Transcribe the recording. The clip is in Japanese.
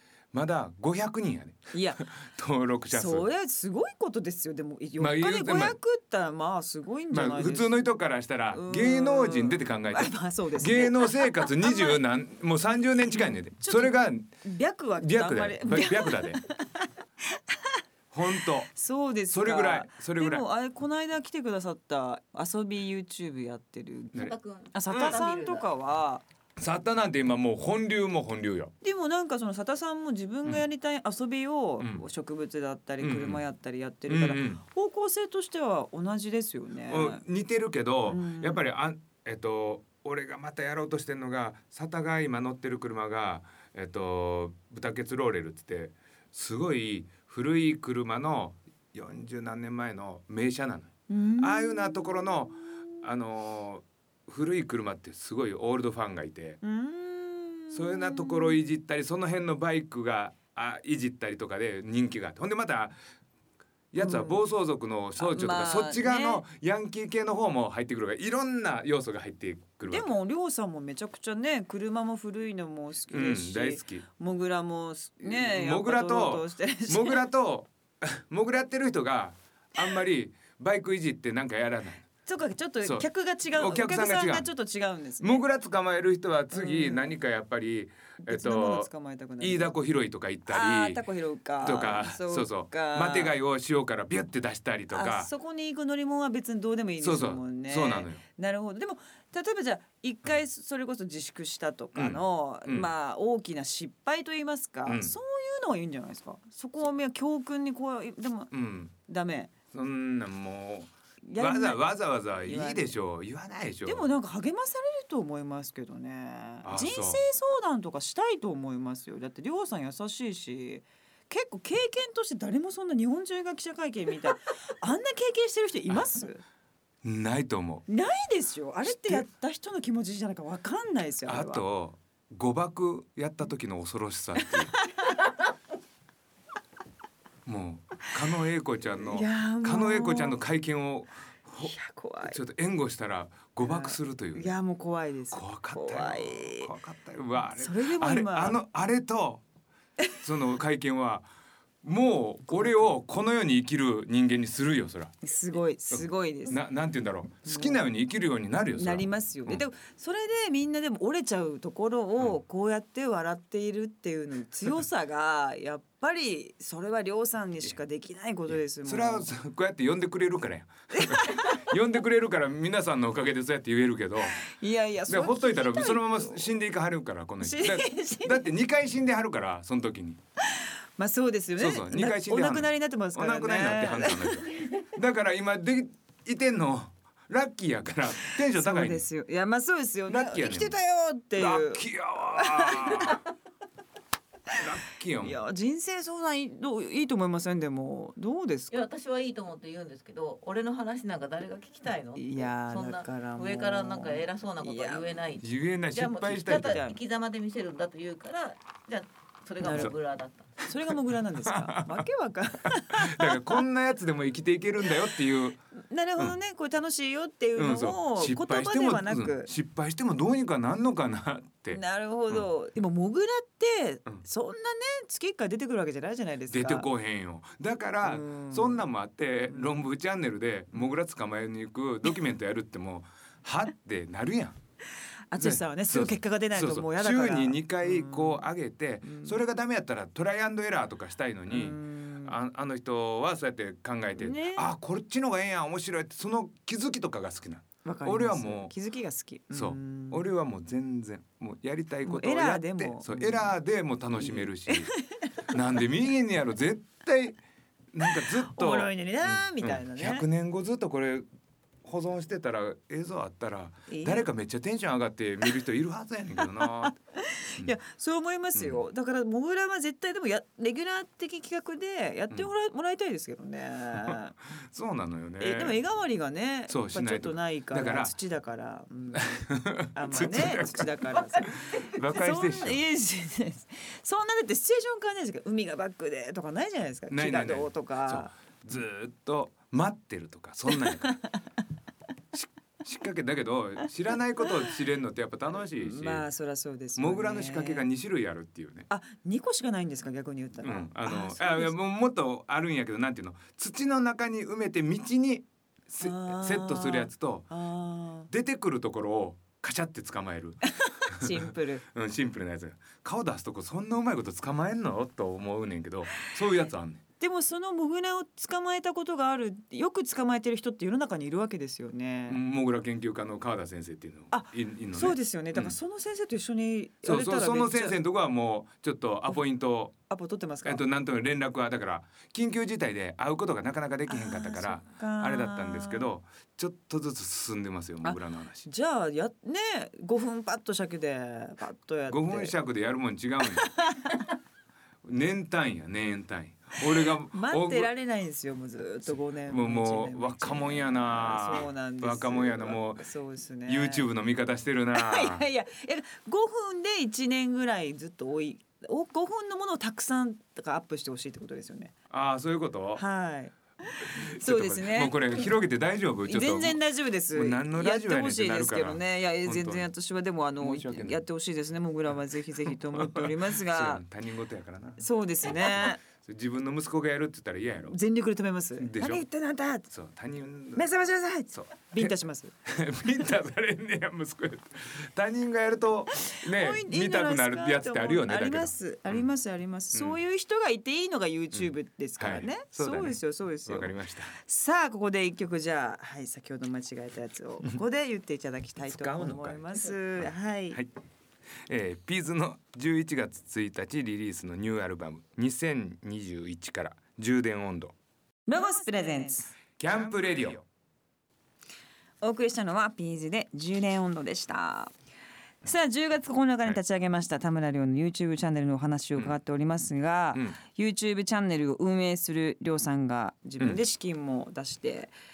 まだ500人やね いや登録者数それすごいことですよでも4まあ日で言うて500まあったらまあすごいんじゃまなあいですか、普通の人からしたらうん芸能人出て考えてまあまあ そうですね芸能生活20何 もう30年近いねんでちょっとそれが白はちょっとあんま白だりで 白だで本当そうですかそれぐらいそれぐらいでもあれこの間来てくださった遊び YouTube やってるね佐田君あ佐田さんとかは、サッタなんて今もう本流も本流よでもなんかその佐田さんも自分がやりたい遊びをうん植物だったりうん車やったりやってるから、うんうん方向性としては同じですよね。うん似てるけど、うんやっぱりあえっと俺がまたやろうとしてるのが佐田が今乗ってる車がえっとブタケツローレルっつってすごい古い車の40何年前の名車なのよ、うんああいうようなところのあのー古い車ってすごいオールドファンがいて、うんそういうようなところをいじったりその辺のバイクがあいじったりとかで人気があってほんでまたやつは暴走族の総長とか、うんあまあそっち側のヤンキー系の方も入ってくるからいろんな要素が入ってくるわでけもりょうさんもめちゃくちゃね車も古いのも好きうですん、し、大好き。モグラもすねモグラとやっぱドロドロしてるしモグラと モグラやってる人があんまりバイクいじってなんかやらない。そうかちょっとそう客が違うおお客さ客さんんが違うがちょっと違うんですね。モグラ捕まえる人は次うん何かやっぱり、えっ別のものと捕まえたくなる飯田子拾いとか行っあたーりタコ拾うかとかそうそうマテ貝を塩からビュって出したりとあかそこに行く乗り物は別にどうでもいいでそうすそうもんね。そうなのよ。なるほどでも例えばじゃあ一回それこそ自粛したとかの、うんうんまあ大きな失敗と言いますか、うんそういうのはいいんじゃないですかそこを教訓にこうでもうん、ダメそんなんもうやらわなざいわざわざいいでしょう言わないでしょうでもなんか励まされると思いますけどねあ人生そう相談とかしたいと思いますよだってりょうさん優しいし結構経験として誰もそんな日本中が記者会見みた いあんな経験してる人いますないと思ないですよあれってやった人の気持ちじゃないかわかんないですうよああれはと誤爆やった時の恐ろ しさっていうもう狩野英孝ちゃんのいやーもう狩野英孝ちゃんの会見いをほや怖いちょっと援護したら誤爆するといういやもう怖いです怖かったよ怖い怖かったようわあれそれでもあれ今あのあれとその会見はもう俺をこの世に生きる人間にするよそらすごいすごいですななんて言うんだろう好きなように生きるようになるよそらなりますよね、うんでもそれでみんなでも折れちゃうところうをこうやって笑っているっていうの強さ がやっぱりそれはりょうさんにしかできないことですもんそれはそこうやって呼んでくれ るからや呼んでくれるから皆さんのおかげでそうやって言えるけどいやいやでほっといたらそのままし死んでいかはるからこの人死んだ死んだって2回死んではるからその時にまあそうですよねそうそう二回死んでなはお亡くんのなりになってますおからね亡くなりになってはんのあの人だから今でいてんのラッキーやからテンションそ高ういねでんすよいやまあそうですよねラッキーや生きねてたよっていうラッキーや わーラッキーやもんいや人生相談いいどういいと思いませんでもどうですいやか私はいいと思って言うんですけど俺の話なんか誰が聞きたいのいやーそんなだからもう上からなんか偉そうなことは言えない言えないじ失ゃあもう敗生しきたり方とかたい生き様で見せるんだと言うからじゃあそれがモグラだったそれがモグラなんです かわけわかん だからこんなやつでも生きていけるんだよっていうなるほどね、これ楽しいよっていううん、のそをう言失敗し葉てでもはなうんく、失敗してもどうにかなんのかなってなるほど、でもモグラってうんそんなね月一回出てくるわけじゃないじゃないですか出てこうへんよだからうんそんなんもあって「論文チャンネル」でモグラ捕まえに行くドキュメントやるっ てもうはってなるやん。淳さんはねねすぐ結果が出ないそうとそもううやだから週に2回こう上げてうんそれがダメやったらトライアンドエラーとかしたいのうに。んああの人はそうやって考えて、ねあこっちの方がええやん面白いってその気づきとかが好きな、わかります俺はもう気づきが好きそううん俺はもう全然もうやりたいことをもうエラやーってでもそううんエラーでも楽しめるし、 なんで右にやろ絶対なんかずっおともろいのになみたいなねうん100年後ずっとこれ保存してたら映像あったらいい誰かめっちゃテンション上がって見る人いるはずやねんけどないやそう思いますよ、だからモグラは絶対でもやレギュラー的企画でやってもら,、もらいたいですけどね、 そうなのよねえでも絵代わりがねそうやっぱしないちょとっとないからだから土だから、 うん、あんま土だかねら土だからさ バカにしてるっしそょんいやいやいや そんなだってシチュエーション変わらないですけど海がバックでとかないじゃないですかないないない木がどうとかずーっと待ってるとかそんなん やからし仕掛けだけど知らないことを知れるのってやっぱ楽しいし、まあそりゃそうですよねモグラの仕掛けが2種類あるっていうね。あ二個しかないんですか逆に言ったうら、ん、あのそうあいでやすもうもっとあるんやけどなんていうの土の中に埋めて道にセセあーットするやつとあ出てくるところをカシャって捕ま える、ーシンプルうん、シンプルなやつ顔出すとこそんなうまいこと捕まえんのと思うねんけ どそういうやつあんねん。でもそのモグラを捕まえたことがあるよく捕まえてる人って世の中にいるわけですよね、モグラ研究家の川田先生っていうのあいいんのね。そうですよねだかうらんその先生と一緒にやそうれたそらうそめっのちゃ先生のとこはもうちょっとアポイントアポ取ってますかえっとなんとも連絡はだから緊急事態で会うことがなかなかできへんかったからあーそっかあれだったんですけどちょっとずつ進んでますよモグラの話。じゃあやね5分パッと尺でパッとやって5分尺でやるもん違うんや年単位や年 単位俺が待ってられれないんですよもうずっと5年もうもう一年一年若者やなそうなんですよ若者やなもうそうですね YouTube の味方してるないやいやいや5分で1年ぐらいずっと追いお5分のものをたくさんとかアップしてほしいってことですよねああそういうことはいちょそっうでとこすれねもうこれ広げて大丈夫ちょっと全然大丈夫です。もう何のラジオやねってんほしいですけどね。いやなるから全然本当私はでもあの申し訳ないやってほしいですね。モグラはぜひぜひと思っておりますそうやが ん、他人事やからなそうですね。それ自分の息子がやるって言ったら嫌やろ全力で止めます。でしょ何言ってんのあんたそう他人目覚ましなさい。そう ビンタします。ビンタされんねや息子やと他人がやるとねおいいいんじゃ見たくなるやつってあるよねないだですかって思うありけどますありますあります。うんそういう人がいていいのが YouTube ですからはいね。そうだそねうですよそうですわよか。りましたさあここで一曲じゃあはい先ほど間違えたやつをここで言っていただきたいと 使うの思かいいます。はいはい。えー、ピーズの11月1日リリースのニューアルバム2021から充電温度ロゴスプレゼンツ。キャンプレディオお送りしたのはピーズで10年温度でしたさあ10月9日に立ち上げました田村亮の YouTube チャンネルのお話を伺っておりますが、うん YouTube チャンネルを運営する亮さんが自分で資金も出して、